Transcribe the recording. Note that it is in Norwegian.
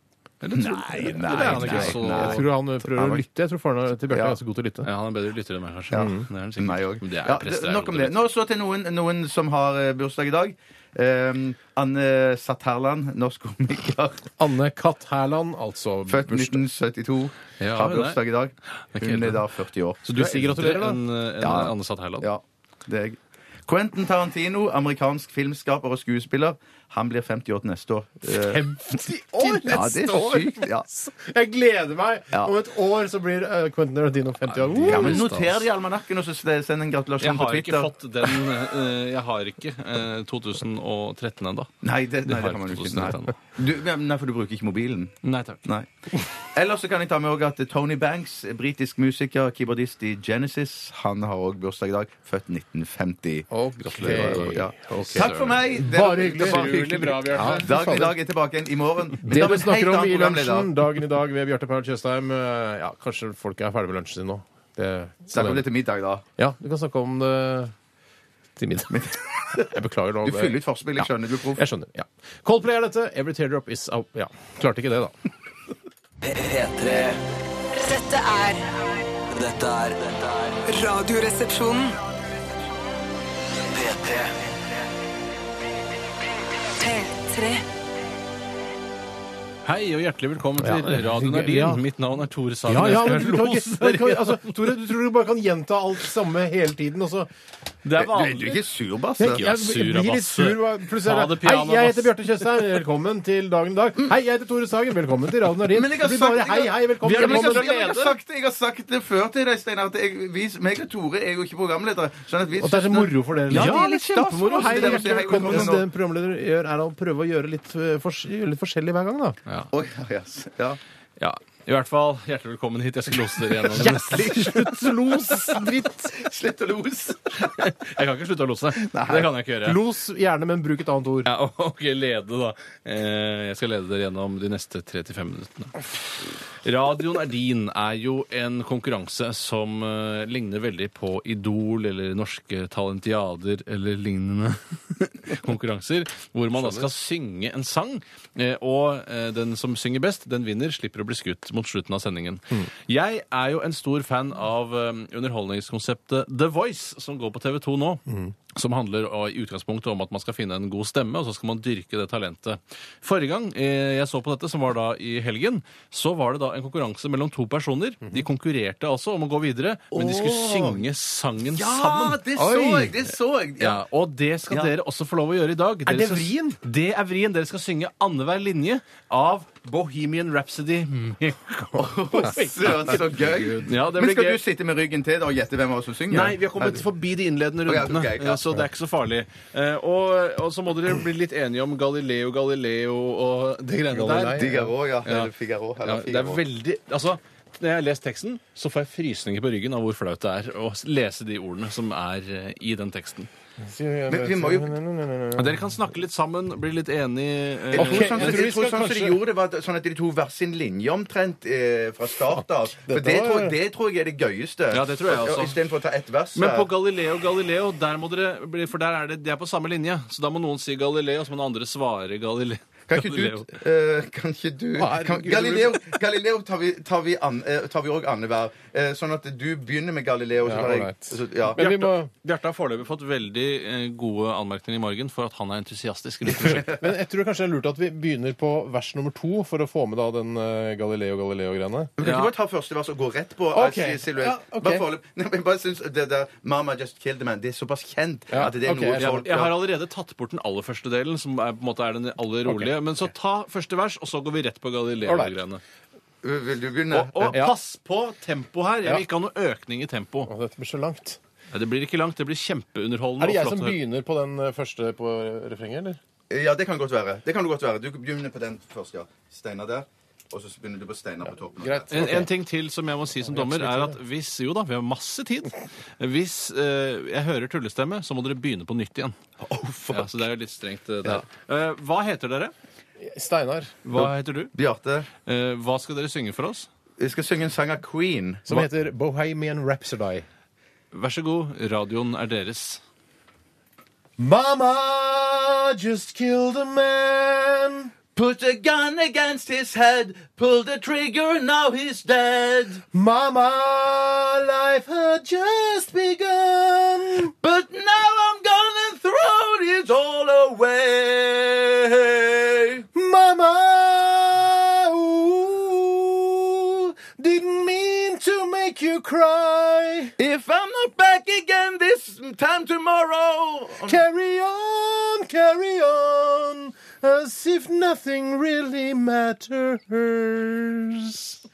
Eller tror du- Nei, Eller nei, er han ikke nei, så- nei. Jeg tror han eh, prøver å lytte. Jeg tror faren til Bjarte Ja. er ganske god til å lytte. Ja, han er bedre lytter enn meg, kanskje. Ja. Det er han sikkert. Meg òg. Men det er Ja, prester, det- nok om er jo det. Nå så til noen, noen som har eh, bursdag i dag. Eh, Anne Satterland, norsk komiker. Anne Katt Hærland, altså. Født bursdag. 1972. Ja, har men nei. bursdag i dag. ikke Hun er helt da 40 år. Så du sier gratulerer, da? En, en Ja. Anne Satt Heiland. Ja, det er jeg. Quentin Tarantino, amerikansk filmskaper og skuespiller. Han blir 58 neste år. Eh, 50 år Ja, det er neste år! sykt, ja. Jeg gleder meg! Ja. Om et år så blir eh, Quentin Tarantino 50 år. Ja, men Noter det i almanakken, og så s- send en Jeg gratulasjon på har ikke Twitter. fått den eh, Jeg har ikke eh, 2013 ennå. Nei, det, nei, har det kan man jo ikke ikke. Nei. Noter. Du, ja, men nei, for du bruker ikke mobilen. Nei takk. Nei. Ellers så kan jeg ta med også at Tony Banks, britisk musiker, keyboardist i Genesis, han har òg bursdag i dag. Født 1950. Ok. Ja. Ok. Takk for meg! Det Bare var- hyggelig. det var Utrolig bra, Bjarte. Ja. Dagen i dag er tilbake igjen i morgen. Men da Det med vi en snakker helt om i annen programleder. lunsjen, dagen i dag ved Bjarte Paul Tjøstheim eh, Ja, kanskje folk er ferdig med lunsjen sin nå. Det, Snakk om det til middag, da. Ja, du kan snakke om det til middag. Jeg beklager nå. Du fyller ut forspillet, jeg skjønner du, proff. Jeg skjønner, ja. Coldplay er dette. Every teardrop is out. Ja, klarte ikke det, da. P3 Dette er Dette er dette er Radioresepsjonen. P3 P3. Hei og hjertelig velkommen Ja, til det- Radio Nardin. ja. Mitt navn er Tore Sagen. Ja, ja, Jeg men skal du, kan rose ikke, men kan, dere. altså, Tore, du tror du bare kan gjenta alt samme hele tiden, og så Det er Du er du er vanlig. ikke sur, Basse? jeg, jeg, sur, blir litt Basse. sur. hva- Plutselig Ta er det det Hei, piano, jeg heter Basse. Bjarte Tjøstheim. Velkommen til dagen i dag. Hei, jeg heter Tore Sagen. Velkommen til Radio Nardin. Men jeg Det har blir bare sagt- Hei, hei, velkommen. Vi er Ja, men velkommen. Velkommen. jeg, har- ja, men jeg, har sagt, jeg har sagt det før til deg, Steinar, at jeg, vi, meg og Tore er jo ikke programledere. Sånn at vi Og det er så moro for dere. Ja, liksom. det er litt stas for oss. Hei, Det er hjertelig velkommen. velkommen. Det en programleder gjør, er å prøve å gjøre litt, eh, fors- gjøre litt forskjellig hver gang, da. Oi, ja, yes. ja. Ja. I hvert fall, hjertelig velkommen hit. Jeg skal lose dere gjennom det meste. Slutt los, dritt! Slutt å lose! Jeg kan ikke slutte å lose. Det kan jeg ikke gjøre. Los gjerne, men bruk et annet ord. Ja, ok, lede da. Eh, Jeg skal lede dere gjennom de neste 3-5 minuttene. Radioen er din er jo en konkurranse som eh, ligner veldig på Idol eller Norske Talentiader eller lignende konkurranser, hvor man da skal synge en sang, eh, og eh, den som synger best, den vinner, slipper å bli skutt mot slutten av sendingen. Jeg er jo en stor fan av eh, underholdningskonseptet The Voice, som går på TV 2 nå. Som handler eh, i utgangspunktet om at man skal finne en god stemme, og så skal man dyrke det talentet. Forrige gang eh, jeg så på dette, som var da i helgen, så var det da en konkurranse mellom to personer. Mhm. De konkurrerte altså om å gå videre, men de skulle synge sangen sammen. det så Oi. jeg! Det så jeg! Ja. Ja, og det skal dere også få lov å gjøre i dag. Dere det skal- vrien? Det er vrien. Dere skal synge annenhver linje av Bohemian Rhapsody. Søren, så gøy! Ja, det Mm. Men blir skal gøy. du sitte med ryggen til da og gjette hvem av oss som synger? Nei, vi har kommet forbi de innledende Ok, rundene, ok, klart. så det er ikke så farlig. Eh, Og, og så må dere bli litt enige om Galileo Galileo og de greiene Galilei. der. Figaro, ja. Ja. Eller Figaro. Eller Ja, det er Figaro. veldig Altså, når jeg har lest teksten, så får jeg frysninger på ryggen av hvor flaut det er å lese de ordene som er eh, i den teksten. Men vi må jo- Dere kan snakke litt sammen, bli litt enige. eh, Jeg tror sånn, jeg jeg tror vi tror skal sånn som de kanskje- gjorde det, var at- sånn at de to hver sin linje omtrent eh, fra start av. For Dette det var- tror, det tror jeg er det gøyeste. Ja, det tror jeg også. Istedenfor å ta ett vers. eh, Men på her. Galileo Galileo, der må dere bli, for der er det, det er på samme linje. Så da må noen si Galileo, så må den andre svare Galileo. kan ikke du, Galileo. eh, kan ikke du kan, Herregud. Galileo, Galileo tar vi- tar vi an- eh, tar vi òg annenhver. Eh, sånn at du begynner med Galileo. Så Ja, tar jeg, alright. så, ja. Men vi må Bjarte har foreløpig fått veldig eh, gode anmerkninger i morgen for at han er entusiastisk. rundt prosjektet. Men jeg tror kanskje det er lurt at vi begynner på vers nummer to for å få med da den eh, Galileo Galileo-greiene. Du kan Ja. ikke bare ta første vers og gå rett på. Ok. eh, si- silhuett. Ja, ok. Bare foreløp- Nei, men bare syns det der Mama Just Killed a Man det er såpass kjent Ja, at det er ok, jeg noe skjønner. folk Jeg har allerede tatt bort den aller første delen, som er, på en måte er den aller rolige. Men så ta første vers, og så går vi rett på Galileo-greiene. Vil du begynne? Og, og Ja. pass på tempo her. Jeg Ja. vil ikke ha noe økning i tempo. Å, dette blir så langt. Nei, Det blir ikke langt. Det blir kjempeunderholdende. Er det og jeg som flott å høre. begynner på den eh, første på refrenget, eller? Ja, det kan godt være. Det kan du godt være. Du begynner på den først, ja. Steinar der. Og så begynner du på Steinar på toppen. Greit. En, en Ok. ting til som jeg må si som dommer, er at hvis Jo da, vi har masse tid. Hvis eh, jeg hører tullestemme, så må dere begynne på nytt igjen. Oh, Ja, så det er jo litt strengt, eh, der. Eh, hva heter dere? Steinar, Hva heter du? Bjarte, Eh, hva skal dere synge for oss? jeg skal synge en sang av Queen. som heter Bohemian Rhapsody. Vær så god, radioen er deres. Mama just killed a man. Put a gun against his head, pull the trigger, now he's dead. Mama, life had just begun. But now I'm gonna throw it all away. Mama, ooh, didn't mean to make you cry. If I'm not back again this time tomorrow. Carry on, carry on, as if nothing really matters.